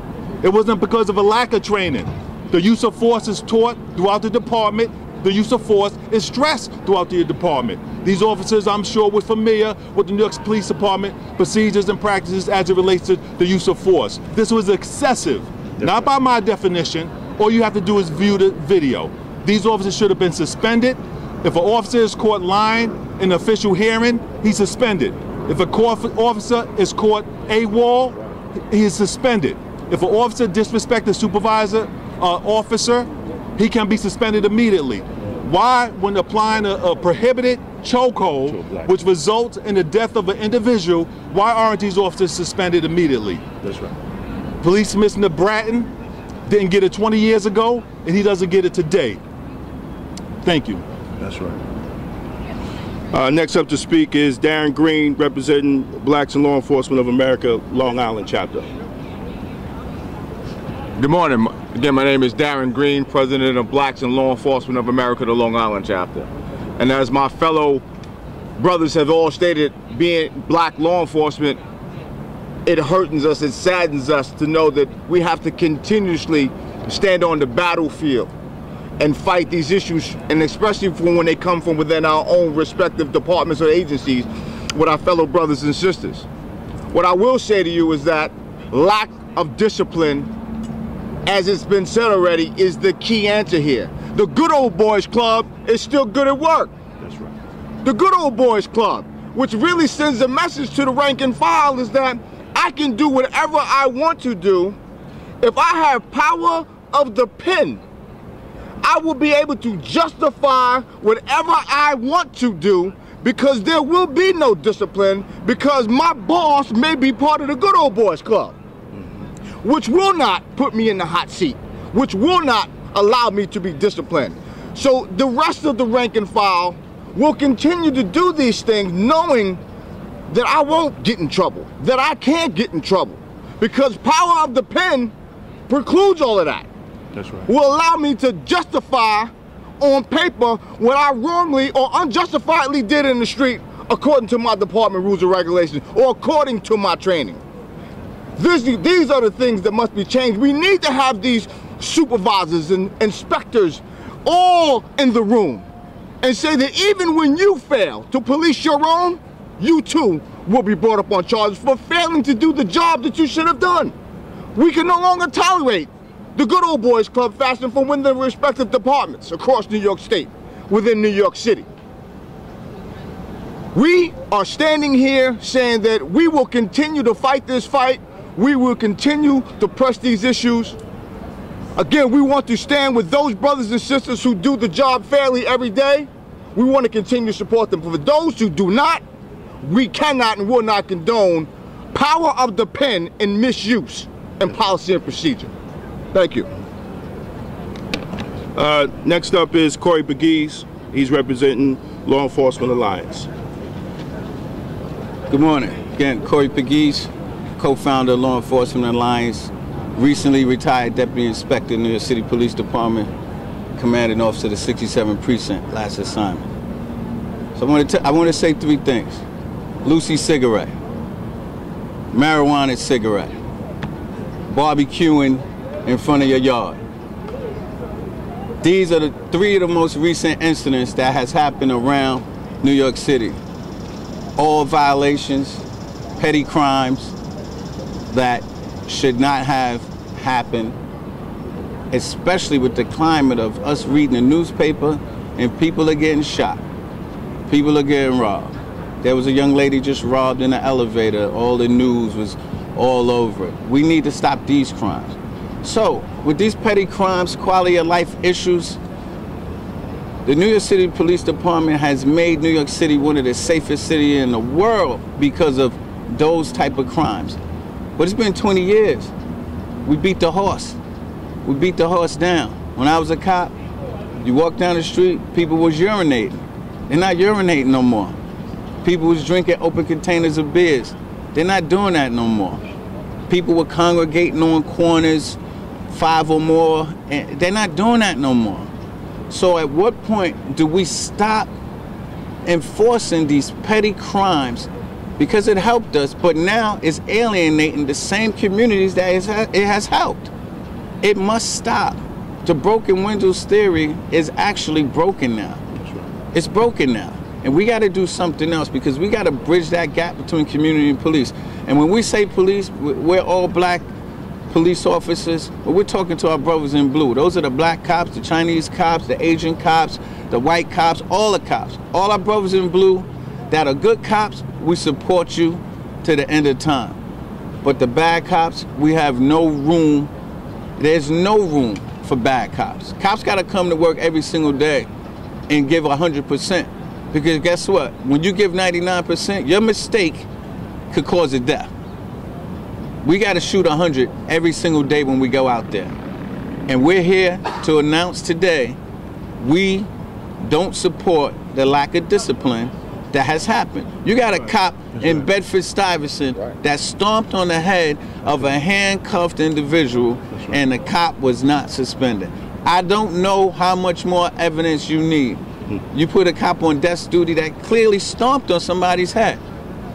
It wasn't because of a lack of training. The use of force is taught throughout the department. The use of force is stressed throughout the department. These officers, I'm sure, were familiar with the New York Police Department procedures and practices as it relates to the use of force. This was excessive, not by my definition. All you have to do is view the video. These officers should have been suspended. If an officer is caught lying in an official hearing, he's suspended. If a officer is caught AWOL, he is suspended. If an officer disrespects a supervisor uh, officer, he can be suspended immediately. Why, when applying a, a prohibited chokehold, which results in the death of an individual, why aren't these officers suspended immediately? That's right. Police Commissioner Bratton didn't get it 20 years ago, and he doesn't get it today. Thank you. That's right. Uh, next up to speak is Darrin Green, representing Blacks in Law Enforcement of America, Long Island chapter. Good morning. Again, my name is Darrin Green, President of Blacks in Law Enforcement of America, the Long Island chapter. And as my fellow brothers have all stated, being black law enforcement, it hurts us, it saddens us to know that we have to continuously stand on the battlefield and fight these issues, and especially from when they come from within our own respective departments or agencies with our fellow brothers and sisters. What I will say to you is that lack of discipline as it's been said already, is the key answer here. The good old boys club is still good at work. That's right. The good old boys club, which really sends a message to the rank and file, is that I can do whatever I want to do. If I have power of the pen, I will be able to justify whatever I want to do because there will be no discipline because my boss may be part of the good old boys club which will not put me in the hot seat, which will not allow me to be disciplined. So the rest of the rank and file will continue to do these things knowing that I won't get in trouble, that I can't get in trouble, because power of the pen precludes all of that. That's right. Will allow me to justify on paper what I wrongly or unjustifiably did in the street according to my department rules and regulations or according to my training. This, these are the things that must be changed. We need to have these supervisors and inspectors all in the room and say that even when you fail to police your own, you too will be brought up on charges for failing to do the job that you should have done. We can no longer tolerate the good old boys club fashion from within the respective departments across New York State, within New York City. We are standing here saying that we will continue to fight this fight. We will continue to press these issues. Again, we want to stand with those brothers and sisters who do the job fairly every day. We want to continue to support them. But for those who do not, we cannot and will not condone power of the pen and misuse in policy and procedure. Thank you. Uh, next up is Corey Pegues. He's representing Law Enforcement Alliance. Good morning. Again, Corey Pegues, co-founder of Law Enforcement Alliance, recently retired Deputy Inspector, New York City Police Department, commanding officer of the 67 Precinct, last assignment. So I want to, I want to say three things. loosie cigarette, marijuana cigarette, barbecuing in front of your yard. These are the three of the most recent incidents that has happened around New York City. All violations, petty crimes that should not have happened, especially with the climate of us reading the newspaper and people are getting shot. People are getting robbed. There was a young lady just robbed in an elevator. All the news was all over it. We need to stop these crimes. So, with these petty crimes, quality of life issues, the New York City Police Department has made New York City one of the safest cities in the world because of those type of crimes. But it's been 20 years. We beat the horse. We beat the horse down. When I was a cop, you walk down the street, people was urinating. They're not urinating no more. People was drinking open containers of beers. They're not doing that no more. People were congregating on corners, five or more, and they're not doing that no more. So at what point do we stop enforcing these petty crimes because it helped us, but now it's alienating the same communities that it has helped. It must stop. The broken windows theory is actually broken now. It's broken now. And we got to do something else because we got to bridge that gap between community and police. And when we say police, we're all black police officers, but we're talking to our brothers in blue. Those are the black cops, the Chinese cops, the Asian cops, the white cops, all the cops. All our brothers in blue that are good cops, we support you to the end of time. But the bad cops, we have no room. There's no room for bad cops. Cops got to come to work every single day and give 100%. Because guess what? When you give 99%, your mistake could cause a death. We got to shoot 100 every single day when we go out there. And we're here to announce today we don't support the lack of discipline that has happened. You got a cop in Bedford Stuyvesant that stomped on the head of a handcuffed individual, and the cop was not suspended. I don't know how much more evidence you need. Hmm. You put a cop on desk duty that clearly stomped on somebody's head.